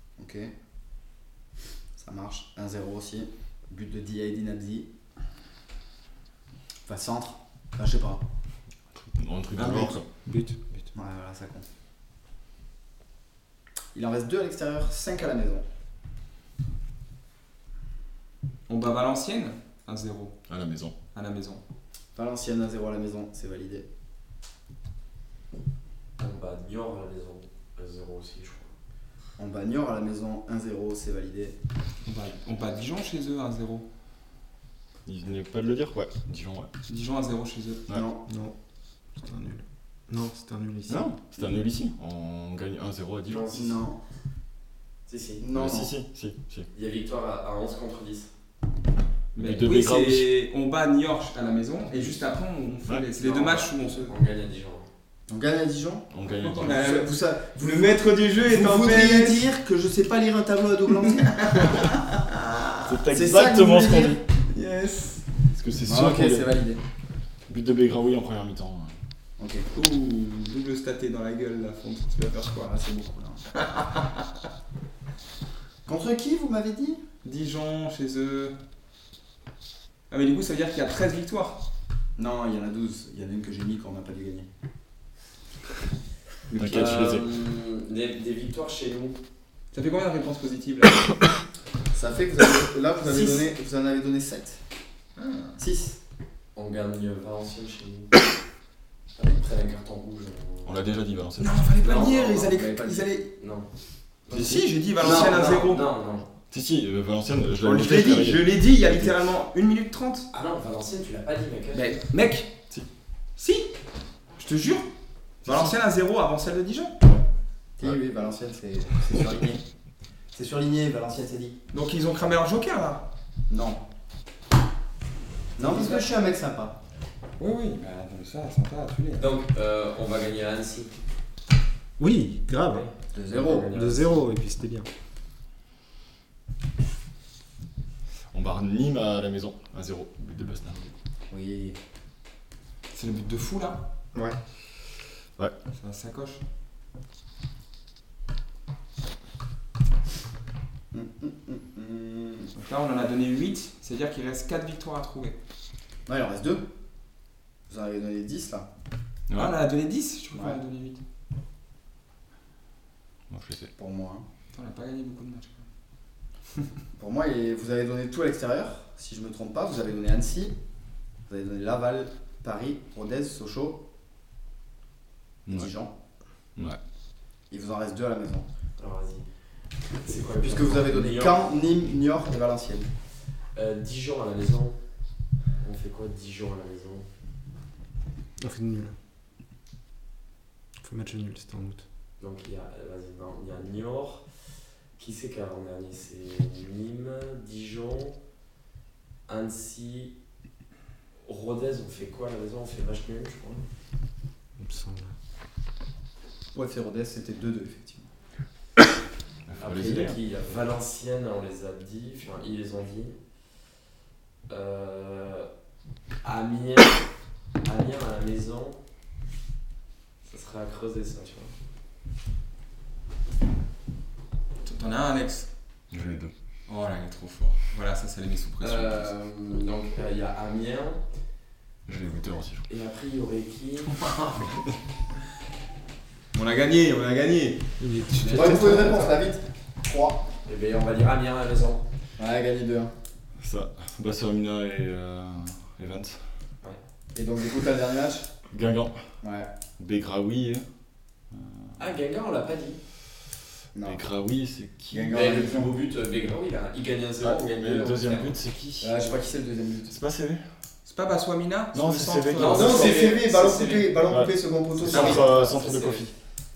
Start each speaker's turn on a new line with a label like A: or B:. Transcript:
A: Ok. Ça marche. 1-0 aussi. But de Diaye Dinabzi. Enfin, centre. Enfin, je sais pas.
B: Un truc
A: Un
B: de genre,
A: but.
B: quoi.
A: Ouais, voilà, ça compte. Il en reste 2 à l'extérieur, 5 à la maison.
C: On bat Valenciennes 1-0
B: À la maison.
C: à la maison.
A: Valenciennes 1-0 à la maison, c'est validé.
D: On bat Ah, bah, Niort à la maison. 1-0 aussi, je crois.
A: On bat Niort à la maison, 1-0, c'est validé.
C: On bat, on bat Dijon chez eux 1-0.
B: Il venait pas de le dire Ouais, Dijon, ouais.
C: Dijon 1-0 chez eux.
B: Ouais.
A: Non.
E: Non, c'est un nul. Non, c'est un nul ici.
B: Non, c'était un nul ici. On gagne 1-0 à Dijon.
D: Non, si, si.
A: Non.
D: Si, si.
A: Non.
B: Ah, si, si, si, si.
D: Il y a victoire à, à 11 contre 10.
C: Mais
B: de
C: oui,
B: Belgrade.
C: c'est- on bat Niort à la maison et juste après on fait
B: Ouais.
C: les, c'est les deux
D: Non.
C: matchs où on se.
D: On gagne à Dijon.
A: On gagne à Dijon
B: On gagne à Dijon.
C: Euh,
A: Vous, sa- vous,
F: Le maître du jeu
A: vous voudriez dire que je sais pas lire un tableau à double entier
B: C'est
A: C'est ça que vous
B: exactement ce qu'on
A: voulez
B: dit.
A: dire
C: Yes
B: Parce que Ah, c'est sûr
A: Ah, Ok,
B: qu'on
A: c'est
B: gagne.
A: validé.
B: But de Begraoui en première mi-temps. hein.
A: Ok.
C: Ouh, double staté dans la gueule la fonte, tu vas faire quoi
A: Voilà, c'est beaucoup là. Contre qui vous m'avez dit
C: Dijon chez eux. Ah mais du coup ça veut dire qu'il y a 13 victoires.
A: Non, il y en a 12. Il y en a une que j'ai mis qu'on n'a pas dû gagner.
B: T'inquiète, je les ai.
D: Euh, des, des victoires chez nous.
C: Ça fait combien de réponses positives là
A: Ça fait que vous avez, là, vous, avez
C: Six.
A: donné, vous en avez donné 7. 6.
D: On gagne euh, Valenciennes chez nous. Après un carton rouge.
B: On l'a déjà dit, Valenciennes.
C: Non, fallait pas
D: Non,
C: le dire,
D: non,
C: ils
D: non,
C: allaient.
D: fallait pas le
C: Ils
D: dire.
C: allaient...
D: euh, Non.
C: Si, si, j'ai dit Valenciennes à 0.
D: Non, non.
B: Si, si, euh, Valenciennes, je
C: On
B: l'avais
C: l'ai
B: noté, je
C: dit,
B: l'avais
C: je l'ai dit il y a littéralement 1 minute 30.
D: Ah non, Valenciennes, tu l'as pas dit, mec.
C: Mais mec
B: Si.
C: Si Je te jure Valenciennes à 0 avant celle de Dijon.
A: Oui, oui, Valenciennes, c'est c'est surligné. c'est surligné, Valenciennes, c'est dit.
C: Donc ils ont cramé leur joker là.
A: Non. Non, parce que je suis un mec sympa.
C: Oui, oui, bah ça, sympa, tu l'es.
D: Donc, euh, on va gagner à Annecy.
E: Oui, grave.
A: De
D: zéro.
E: De zéro, et puis c'était bien.
B: On barre Nîmes à la maison. 1-0. But de Bastien.
A: Oui.
C: C'est le but de fou là
A: Ouais.
B: Ouais.
C: C'est un sacoche.
A: Hmm.
C: Donc là on en a donné 8, c'est-à-dire qu'il reste 4 victoires à trouver.
A: Non, il en reste 2. Vous en avez donné 10 là.
B: Ouais.
C: Ah, on en a donné 10 Je crois
A: Ouais.
C: qu'on en a donné 8.
B: Non, je les ai.
A: Pour moi. hein.
C: Putain, on n'a pas gagné beaucoup de matchs. quoi.
A: Pour moi, et vous avez donné tout à l'extérieur. Si je me trompe pas, vous avez donné Annecy, vous avez donné Laval, Paris, Rodez, Sochaux, et
B: Ouais.
A: Dijon.
B: Ouais.
A: Il vous en reste deux à la maison.
D: Alors, vas-y. C'est quoi le
A: Puisque vous avez donné
D: Niort.
A: Caen, Nîmes, Niort et Valenciennes.
D: Euh, Dijon à la maison. On fait quoi Dijon à la maison
E: On fait nul. On fait match nul, c'était en août.
D: Donc il y a, euh, vas-y, non, il y a Niort. Qui c'est qui a en dernier C'est Nîmes, Dijon, Annecy, Rodez. On fait quoi à la maison On fait match nul, je crois.
E: Il me semble.
A: Pour FC Rodez, c'était 2-2, effectivement.
B: Faut
D: Après,
B: les
D: il y
B: aider,
D: a
B: hein.
D: qui Il y a Valenciennes, on les a dit. Enfin, ils les ont dit. Euh, Amiens. Amiens à la maison. Ça serait à creuser, ça, tu vois.
C: T'en as un Alex
B: Je les ai deux.
C: Oh là, il est trop fort. Voilà, ça, ça les met sous pression.
D: Euh, donc euh, il y a Amiens
B: Je les ai deux aussi. je crois.
D: et après il y aurait qui
C: On a gagné, on a gagné.
E: Il est-
A: Ouais, vous pouvez répondre, là, vite. 3,
D: Et bien, Eh ben, on va dire Amiens à la maison.
A: Ouais, gagné 2-1.
B: Ça, Bassamina et euh, Evans.
A: Et donc, du coup, t'as le dernier match
B: Guingamp,
A: Ouais.
B: Begraoui. hein.
D: Ah, Guingamp, on l'a pas dit.
A: Non.
B: Begraoui, c'est qui
A: Guingamp.
D: Mais le plus beau but, euh, Guingamp, il, a- il gagne 1-0,
B: Ah,
D: on gagne
B: Le
D: 2-0.
B: deuxième but, c'est qui
A: Ah, je sais pas qui c'est le deuxième but.
B: C'est pas CV
C: C'est pas Baswamina
B: Non,
C: Sur
B: c'est
C: le
B: Sévé.
C: centre,
D: Non,
C: euh,
A: Non, c'est
D: c'est
A: CV,
D: c'est
A: ballon
D: CV.
A: coupé, ballon
B: Ouais.
A: coupé, second
D: Ah
A: poteau.
D: oui.
B: Centre, euh, centre de
D: C'est-
B: Kofi.